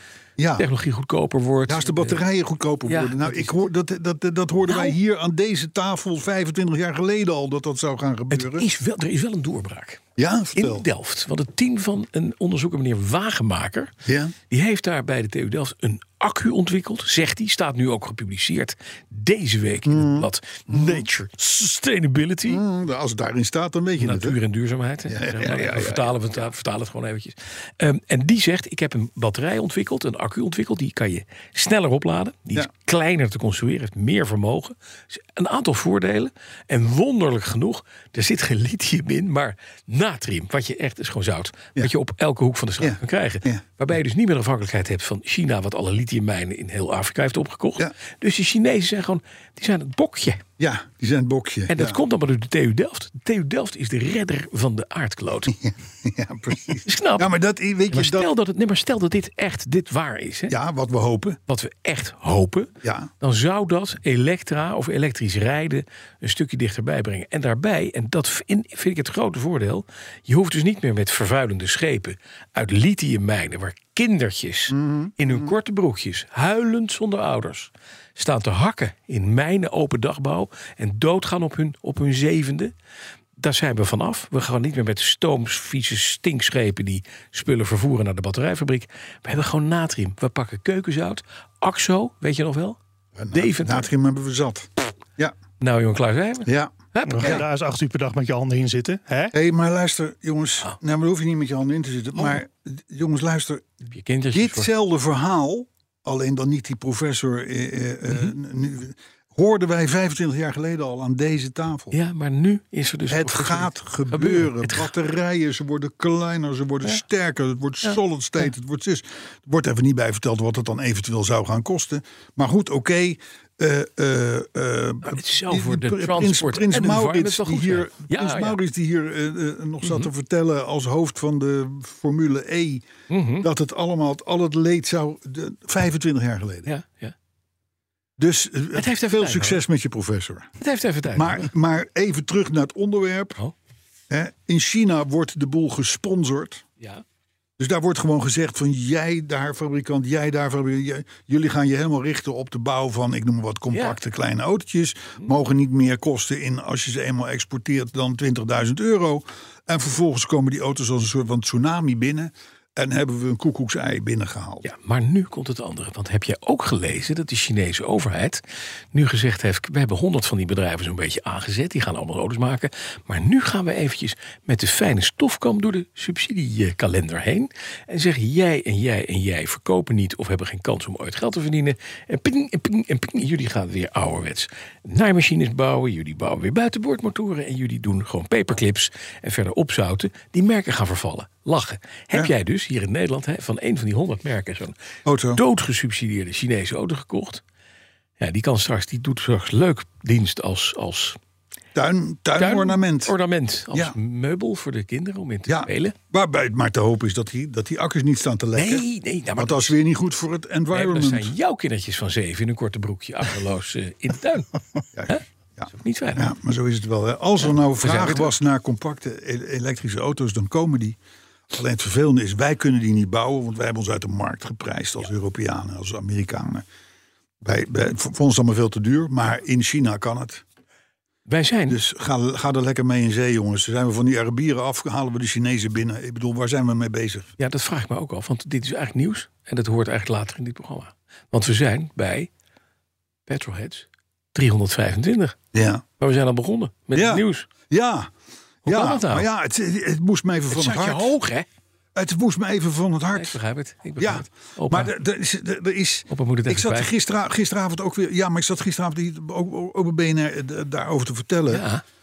Ja. technologie goedkoper wordt. Daar is de batterijen goedkoper ja, worden. Nou, dat is ik hoor, dat, dat, dat hoorden wij Nou. hier aan deze tafel 25 jaar geleden al dat dat zou gaan Eh, Het gebeuren. is wel, er is wel een doorbraak. ja, In vertel. Delft. Want het team van een onderzoeker, meneer Wagenmaker. Ja. Die heeft daar bij de TU Delft een accu ontwikkeld. Zegt hij. Staat nu ook gepubliceerd. Deze week in het blad Nature Sustainability. Mm, Als het daarin staat, dan weet je het. hè? Natuur en duurzaamheid. hè. Zeg maar, ja, ja, ja, vertalen, we het- vertalen het gewoon eventjes. Ehm, en die zegt, ik heb een batterij ontwikkeld, een accu ontwikkeld. Die kan je sneller opladen. Die is Ja. kleiner te construeren, heeft meer vermogen. Dus een aantal voordelen. En wonderlijk genoeg, er zit geen lithium in, maar natrium. Wat je echt, is gewoon zout. Wat je op elke hoek van de straat Ja. kan krijgen. Ja. Waarbij je dus niet meer afhankelijkheid hebt van China... wat alle lithiummijnen in heel Afrika heeft opgekocht. Ja. Dus de Chinezen zijn gewoon, die zijn het bokje. Ja, die zijn het bokje. En dat ja. komt allemaal door de TU Delft. De TU Delft is de redder van de aardkloot. Ja, precies. Snap. Ja, maar dat weet Maar je dat. stel dat, het, nee, maar stel dat dit echt dit waar is, hè? Ja, wat we hopen. wat we echt hopen, Ja. dan zou dat elektra of elektrisch rijden een stukje dichterbij brengen. En daarbij, en dat vind vind ik het grote voordeel, je hoeft dus niet meer met vervuilende schepen uit lithiummijnen, waar kindertjes Mhm. in hun korte broekjes, huilend zonder ouders, staan te hakken in mijnen open dagbouw en doodgaan op hun, op hun zevende. Daar zijn we vanaf. We gaan niet meer met stoomvieze stinkschepen die spullen vervoeren naar de batterijfabriek. We hebben gewoon natrium. We pakken keukenzout. Axo, weet je nog wel? Deventer. Natrium hebben we zat. Ja, Nou, jongen, klaar zijn we. ja. Hup, Ga je ja. daar eens acht uur per dag met je handen in zitten. Hè? Hé, maar luister, jongens. Ah. Nou, maar hoef je niet met je handen in te zitten. Maar jongens, luister. Heb je kindertjes Oh. voor. Ditzelfde verhaal, alleen dan niet die professor, eh, eh, eh, Mhm. nu, hoorden wij 25 jaar geleden al aan deze tafel. Ja, maar nu is er dus... eh, Het gaat gebeuren. Het ga- Batterijen, ze worden kleiner, ze worden sterker. Het wordt solid state, het wordt zus. Er wordt even niet bij verteld wat het dan eventueel zou gaan kosten. Maar goed, oké. eh, eh, eh, het zou die- voor die de Prins- transport Prins en de environment Maurits, wel die goed hier, zijn. Ja, Prins ja. Mhm. Maurits die hier eh, eh, nog zat te vertellen als hoofd van de Formule E. Mhm. Dat het allemaal, al het leed zou... de- 25 jaar geleden. Ja, ja. Dus eh, heeft even veel tijd, succes met je professor. Het heeft even tijd. Maar, maar even terug naar het onderwerp. Oh. Hè, in China wordt de boel gesponsord. ja. Dus daar wordt gewoon gezegd van jij daar fabrikant, jij daar fabrikant. jij- jullie gaan je helemaal richten op de bouw van, ik noem maar wat, compacte kleine autootjes. Mogen niet meer kosten in, als je ze eenmaal exporteert, dan 20.000 euro. En vervolgens komen die auto's als een soort van tsunami binnen. En hebben we een koekoeksei binnengehaald. Ja, maar nu komt het andere. Want heb jij ook gelezen dat de Chinese overheid nu gezegd heeft... we hebben honderd van die bedrijven zo'n beetje aangezet. Die gaan allemaal auto's maken. Maar nu gaan we eventjes met de fijne stofkam door de subsidiekalender heen. En zeggen jij en jij en jij verkopen niet... of hebben geen kans om ooit geld te verdienen. En ping, en ping, en ping. Jullie gaan weer ouderwets naaimachines bouwen. Jullie bouwen weer buitenboordmotoren. En jullie doen gewoon paperclips. En verder opzouten. Die merken gaan vervallen. Lachen. Heb jij dus hier in Nederland hè, van een van die honderd merken... zo'n Auto. doodgesubsidieerde Chinese auto gekocht. Ja, die kan straks, die doet straks leuk dienst als, als Tuin, tuin- tuinornament. ornament, als Ja. meubel voor de kinderen om in te Ja, spelen. waarbij het maar te hopen is dat die, dat die akkers niet staan te lekken. Nee, nee, nou, maar Want dat is weer niet goed voor het nee, maar dat environment. zijn jouw kindertjes van zeven in een korte broekje, achterloos eh, in de tuin. Hè? Dat is ook niet veilig. Ja, maar zo is het wel. Hè. Als er nou zijn vraag weer was naar compacte e- elektrische auto's, dan komen die. Alleen het vervelende is, wij kunnen die niet bouwen, want wij hebben ons uit de markt geprijsd als Europeanen, als Amerikanen. Wij, wij, voor voor ons allemaal veel te duur, maar in China kan het. Wij zijn, Dus ga, ga er lekker mee in zee, jongens. Dan Zijn we van die Arabieren af, halen we de Chinezen binnen. Ik bedoel, waar zijn we mee bezig? ja, dat vraag ik me ook af, want dit is eigenlijk nieuws en dat hoort eigenlijk later in dit programma. Want we zijn bij Petrolheads 325, Ja. maar we zijn al begonnen met Ja. het nieuws. Ja. Hoe ja, kan dat nou? Maar ja, het, het moest me even Het van zat het je hart. hoog, hè? Het moest me even van het Ik hart. begrijp het. Ik begrijp Ja, het. Opa, maar er- er is. er- er is opa moet het ik even zat kwijt. gistera- gisteravond ook weer. Ja, maar ik zat gisteravond hier ook, ook ook bij BNR eh, d- daarover te vertellen. Ja.